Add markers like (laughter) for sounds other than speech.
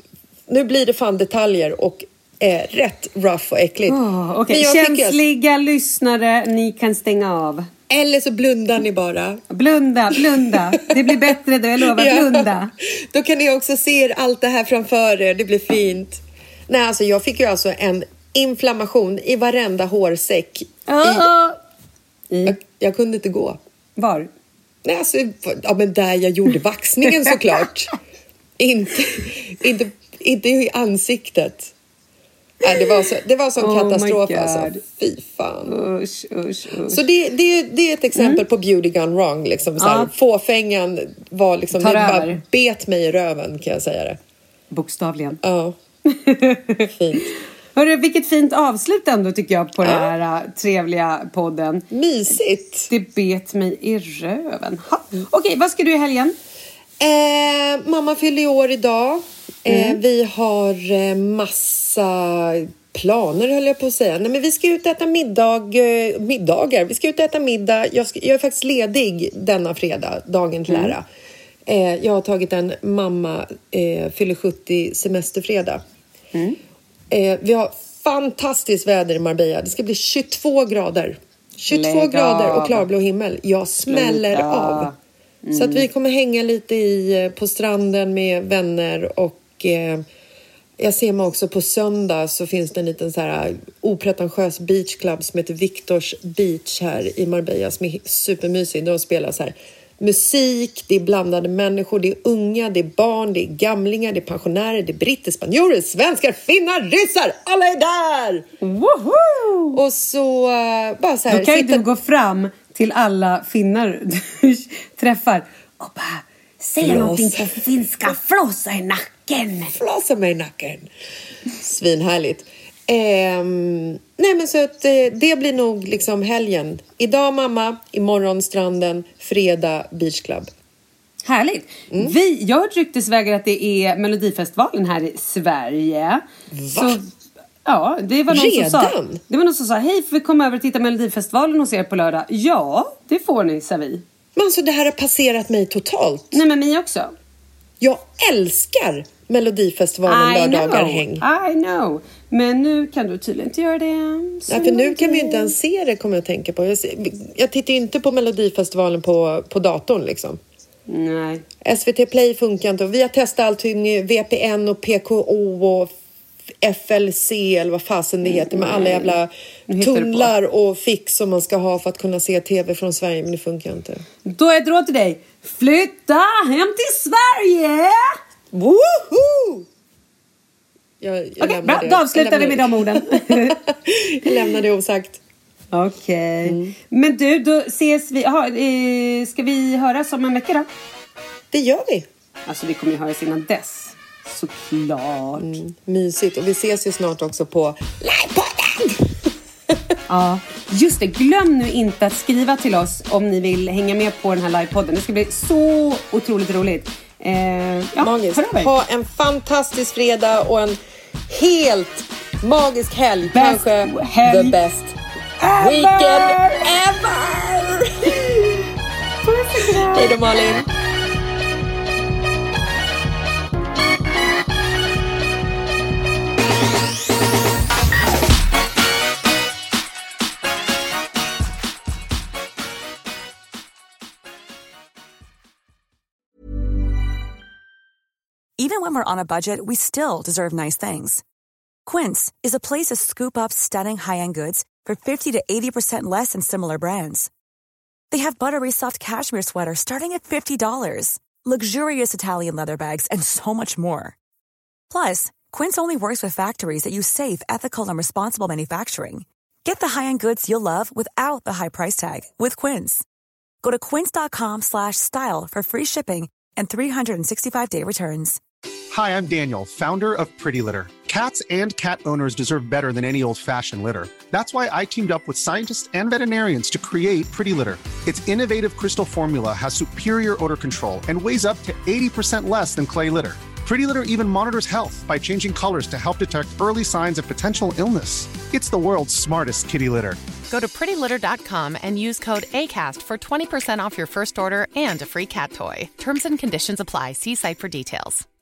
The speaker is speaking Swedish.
nu blir det fan detaljer och eh, rätt rough och äckligt. Oh, Men jag fick ju- känsliga lyssnare, ni kan stänga av. Eller så blundar ni bara. Blunda, blunda. Det blir bättre då, jag lovar. (laughs) Ja. Blunda. Då kan ni också se allt det här framför er. Det blir fint. Nej, alltså jag fick ju alltså en inflammation i varenda hårsäck. I, Oh, jag, jag kunde inte gå. Var? Nej, alltså, ja, men där jag gjorde vaxningen såklart. (laughs) inte, inte, inte i ansiktet. Nej, det var så, det var sån Oh katastrof alltså. Fy fan. Usch, usch, usch. Så det, det, det är ett exempel på beauty gone wrong. Liksom, så här, Mm. Ja. Fåfängan var liksom, Tar det bara bet mig i röven kan jag säga det. Bokstavligen. Ja. (laughs) Fint. Hörru, vilket fint avslut ändå tycker jag på den här äh, trevliga podden. Mysigt. Det bet mig i röven. Okej, vad ska du i helgen? Eh, mamma fyller år idag. Eh, vi har eh, massa planer höll jag på att säga. Nej, men vi ska ut och äta middag, eh, middagar. Vi ska ut och äta middag. Jag, ska, jag är faktiskt ledig denna fredag, dagen till ära. Eh, jag har tagit en mamma eh, fyller 70 semesterfredag. Eh, vi har fantastiskt väder i Marbella. Det ska bli 22 grader. 22 Lägg grader och klarblå himmel. Jag smäller Sluta. av. Så att vi kommer hänga lite i, eh, på stranden med vänner och eh, jag ser mig också på söndag så finns det en liten så här opretentiös beachclub som heter Victors Beach här i Marbella som är supermysig. De spelar så här musik, det är blandade människor, det är unga, det är barn, det är gamlingar, det är pensionärer, det är britter, spanjorer, svenskar, finnar, ryssar. Alla är där! Woho! Och så eh, bara så här, Då kan sitta- du gå fram till alla finnar du (laughs) träffar och bara säga någonting på finska. Flåsa i nacken. flasa mig i nacken. Svinhärligt. Ehm, nej men så att eh, det blir nog liksom helgen. Idag mamma, imorgon stranden, fredag beachclub. Härligt. Mm. Vi, jag har hört ryktesvägar att det är Melodifestivalen här i Sverige. Så, ja, det var någon som sa. Redan? Det var någon som sa, hej får vi komma över och titta Melodifestivalen hos er på lördag? Ja, det får ni, sa vi. Men alltså det här har passerat mig totalt. Nej men mig också. Jag älskar Melodifestivalen lördagar häng. I know. Men nu kan du tydligen inte göra det. Så Nej, för nu kan vi ju inte ens se det kommer jag att tänka på. Jag, ser, jag tittar ju inte på Melodifestivalen på, på datorn liksom. Nej. SVT Play funkar inte vi har testat allting, VPN och PKO och FLC eller vad fasen det heter med alla jävla tunnlar och fix som man ska ha för att kunna se TV från Sverige men det funkar inte. Då är ett råd till dig. Flytta hem till Sverige! Woho! Jag, jag lämnar bra. Då avslutar vi med de orden. (laughs) jag lämnar det osagt. Okej. Mm. Men du, då ses vi. Aha, eh, ska vi höras om en vecka då? Det gör vi. Alltså vi kommer ju höras innan dess. Såklart. Mm, mysigt. Och vi ses ju snart också på Livepodden! (laughs) Ja, just det. Glöm nu inte att skriva till oss om ni vill hänga med på den här livepodden. Det ska bli så otroligt roligt. Eh, ja, Magiskt. Ha en fantastisk fredag och en helt magisk helg. Best Kanske helg the best ever! weekend ever! Hej då Malin! Even when we're on a budget, we still deserve nice things. Quince is a place to scoop up stunning high-end goods for 50 to 80% less than similar brands. They have buttery soft cashmere sweaters starting at $50, luxurious Italian leather bags, and so much more. Plus, Quince only works with factories that use safe, ethical, and responsible manufacturing. Get the high-end goods you'll love without the high price tag with Quince. Go to quince.com slash style for free shipping and 365-day returns. Hi, I'm Daniel, founder of Pretty Litter. Cats and cat owners deserve better than any old fashioned litter. That's why I teamed up with scientists and veterinarians to create Pretty Litter. Its innovative crystal formula has superior odor control and weighs up to 80% less than clay litter. Pretty Litter even monitors health by changing colors to help detect early signs of potential illness. It's the world's smartest kitty litter. Go to prettylitter.com and use code ACAST for 20% off your first order and a free cat toy. Terms and conditions apply. See site for details.